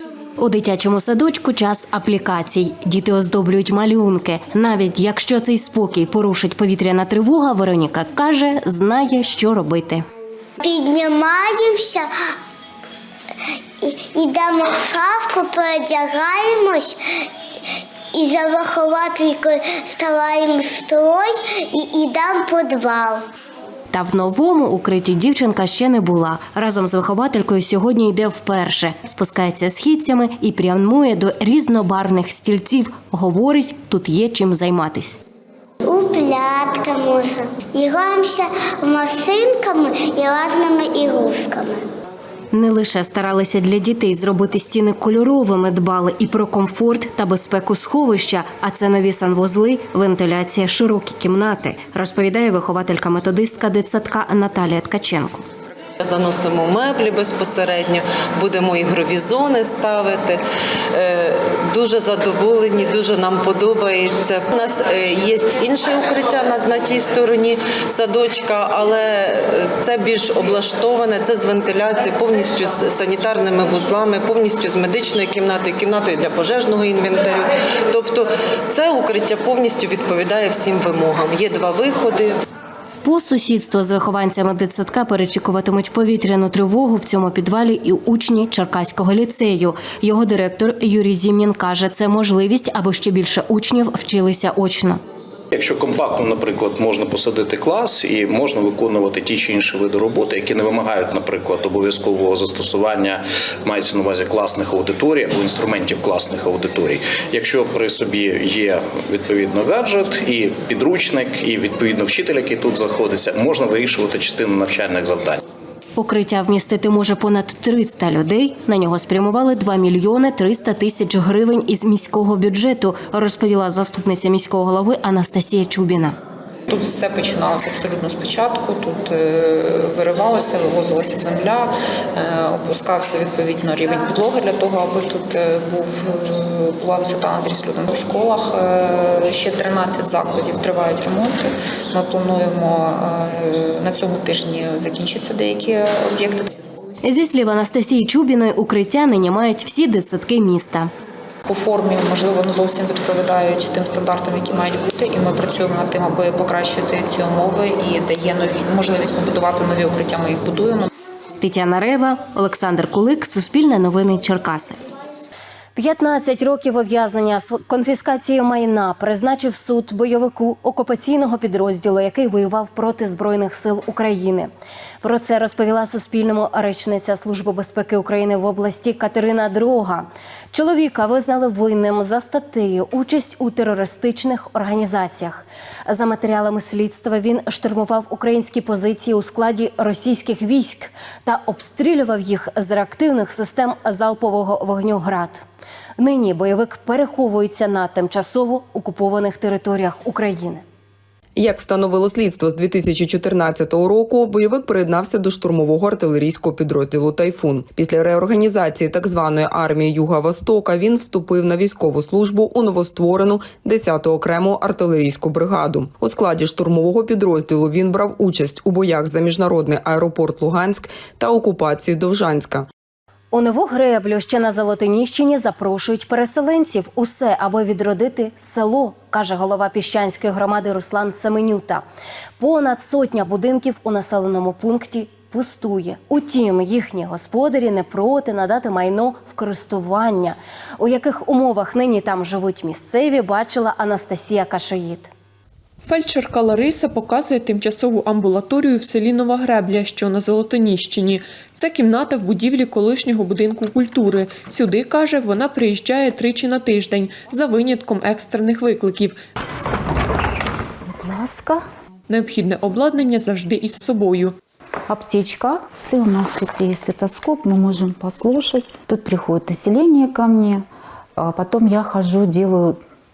У дитячому садочку час аплікацій. Діти оздоблюють малюнки. Навіть якщо цей спокій порушить повітряна тривога, Вероніка каже, знає, що робити. Піднімаємося, йдемо в шафку, передягаємось і за вихователькою ставаємо строй і йдемо в підвал. Та в новому укритті дівчинка ще не була. Разом з вихователькою сьогодні йде вперше. Спускається східцями і прямує до різнобарвних стільців. Говорить, тут є чим займатись. У плятка можна. І граємося машинками і різними ігрушками. Не лише старалися для дітей зробити стіни кольоровими, дбали і про комфорт та безпеку сховища. А це нові санвузли, вентиляція, широкі кімнати, розповідає вихователька методистка дитсадка Наталія Ткаченко. Заносимо меблі безпосередньо, будемо ігрові зони ставити. Е, Дуже задоволені, дуже нам подобається. У нас е, є інше укриття на, на тій стороні садочка, але е, це більш облаштоване, це з вентиляцією, повністю з санітарними вузлами, повністю з медичною кімнатою, кімнатою для пожежного інвентарю. Тобто це укриття повністю відповідає всім вимогам. Є два виходи. По сусідству з вихованцями дитсадка перечікуватимуть повітряну тривогу в цьому підвалі і учні Черкаського ліцею. Його директор Юрій Зімнін каже, це можливість, аби ще більше учнів вчилися очно. Якщо компактно, наприклад, можна посадити клас і можна виконувати ті чи інші види роботи, які не вимагають, наприклад, обов'язкового застосування мається на увазі класних аудиторій або інструментів класних аудиторій. Якщо при собі є відповідно гаджет і підручник, і відповідно вчитель, який тут знаходиться, можна вирішувати частину навчальних завдань. Укриття вмістити може понад 300 людей. На нього спрямували 2 мільйони 300 тисяч гривень із міського бюджету, розповіла заступниця міського голови Анастасія Чубіна. Тут все починалося абсолютно спочатку. Тут е, виривалася, вивозилася земля, е, опускався відповідно рівень підлоги для того, аби тут е, був була висота на зріст людини. В школах ще 13 закладів тривають ремонти. Ми плануємо е, на цьому тижні закінчаться деякі об'єкти. Зі слів Анастасії Чубіної, укриття нині мають всі дитсадки міста. По формі, можливо, не зовсім відповідають тим стандартам, які мають бути, і ми працюємо над тим, аби покращити ці умови і дає нові можливість побудувати нові укриття. Ми їх будуємо. Тетяна Рева, Олександр Кулик, Суспільне новини Черкаси. 15 років ув'язнення з конфіскацією майна призначив суд бойовику окупаційного підрозділу, який воював проти збройних сил України. Про це розповіла Суспільному речниця Служби безпеки України в області Катерина Дрога. Чоловіка визнали винним за статтею участь у терористичних організаціях. За матеріалами слідства він штурмував українські позиції у складі російських військ та обстрілював їх з реактивних систем залпового вогню ГРАД. Нині бойовик переховується на тимчасово окупованих територіях України. Як встановило слідство з 2014 року, бойовик приєднався до штурмового артилерійського підрозділу Тайфун. Після реорганізації так званої армії Юга Востока він вступив на військову службу у новостворену 10-ту окрему артилерійську бригаду. У складі штурмового підрозділу він брав участь у боях за міжнародний аеропорт Луганськ та окупації Довжанська. У нову греблю, що на Золотоніщині, запрошують переселенців. Усе, аби відродити село, каже голова піщанської громади Руслан Семенюта. Понад сотня будинків у населеному пункті пустує. Утім, їхні господарі не проти надати майно в користування. У яких умовах нині там живуть місцеві, бачила Анастасія Кашоїд. Фельдшерка Лариса показує тимчасову амбулаторію в селі Нова Гребля, що на Золотоніщині. Це кімната в будівлі колишнього будинку культури. Сюди каже, вона приїжджає тричі на тиждень за винятком екстрених викликів. Будь ласка. Необхідне обладнання завжди із собою. Аптечка. И у нас тут есть стетоскоп, мы можем послушать. Тут приходит население ко мне. А Потом я хожу, делаю